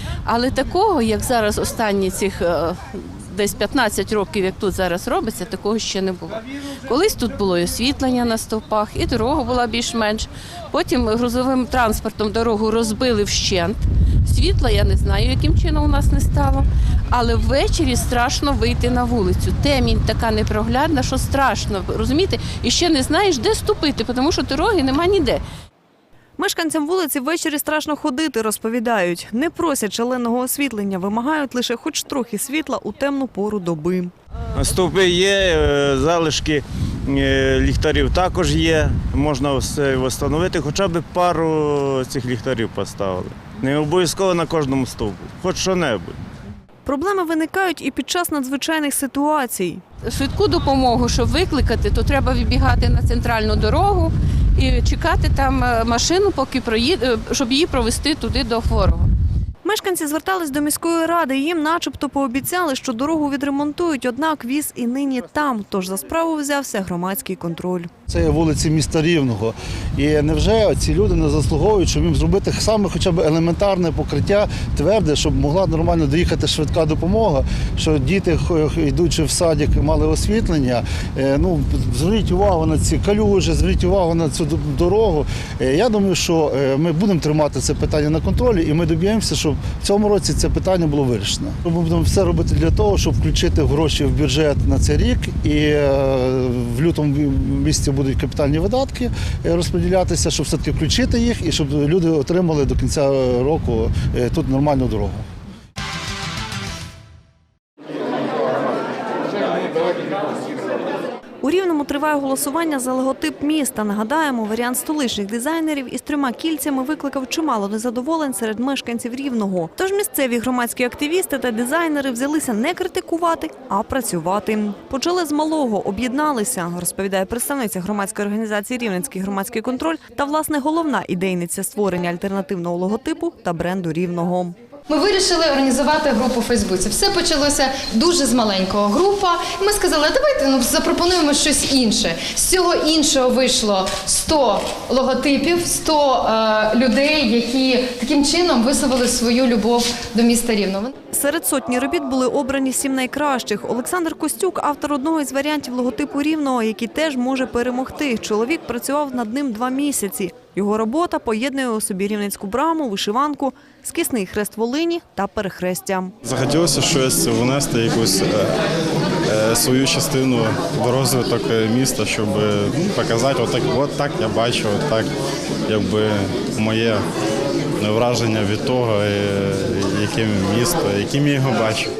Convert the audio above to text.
Але такого, як зараз останні цих е, десь 15 років, як тут зараз робиться, такого ще не було. Колись тут було і освітлення на стовпах, і дорога була більш-менш. Потім грузовим транспортом дорогу розбили вщент. Світла я не знаю, яким чином у нас не стало. Але ввечері страшно вийти на вулицю. Темінь така непроглядна, що страшно, розумієте? І ще не знаєш, де ступити, тому що дороги нема ніде. Мешканцям вулиці ввечері страшно ходити, розповідають. Не просять шаленого освітлення, вимагають лише хоч трохи світла у темну пору доби. Стовпи є, е, залишки ліхтарів також є. Можна все встановити, хоча б пару цих ліхтарів поставили. Не обов'язково на кожному стовпу, хоч що-небудь. Проблеми виникають і під час надзвичайних ситуацій. Швидку допомогу, щоб викликати, то треба вибігати на центральну дорогу і чекати там е, машину, поки проїде, щоб її провести туди до хворого. Мешканці звертались до міської ради. Їм, начебто, пообіцяли, що дорогу відремонтують. Однак віз і нині там. Тож за справу взявся громадський контроль. Це є вулиці міста Рівного. І невже ці люди не заслуговують, щоб їм зробити саме хоча б елементарне покриття тверде, щоб могла нормально доїхати швидка допомога, що діти, йдучи в садик, мали освітлення. Е, Ну, зверніть увагу на ці калюжі, зверніть увагу на цю дорогу. Е, Я думаю, що е, ми будемо тримати це питання на контролі, і ми доб'ємося, щоб в цьому році це питання було вирішено. Ми будемо все робити для того, щоб включити гроші в бюджет на цей рік, і е, в лютому місці будуть капітальні видатки е, розподілятися, щоб все-таки включити їх і щоб люди отримали до кінця року е, тут нормальну дорогу. У Рівному триває голосування за логотип міста. Нагадаємо, варіант столичних дизайнерів із трьома кільцями викликав чимало незадоволень серед мешканців Рівного. Тож місцеві громадські активісти та дизайнери взялися не критикувати, а працювати. Почали з малого, об'єдналися, розповідає представниця громадської організації Рівненський громадський контроль та власне головна ідейниця створення альтернативного логотипу та бренду Рівного. Ми вирішили організувати групу у Фейсбуці. Все почалося дуже з маленького група. Ми сказали, давайте ну, запропонуємо щось інше. З цього іншого вийшло 100 логотипів, 100 е, людей, які таким чином висловили свою любов до міста Рівного. Серед сотні робіт були обрані сім найкращих. Олександр Костюк, автор одного із варіантів логотипу рівного, який теж може перемогти. Чоловік працював над ним два місяці. Його робота поєднує у собі рівненську браму, вишиванку, скисний хрест Волині та перехрестя. Захотілося щось внести якусь е, е, свою частину в розвиток е, міста, щоб ну, показати, отак, от так я бачу, так якби моє враження від того, яке місто, яким я його бачу.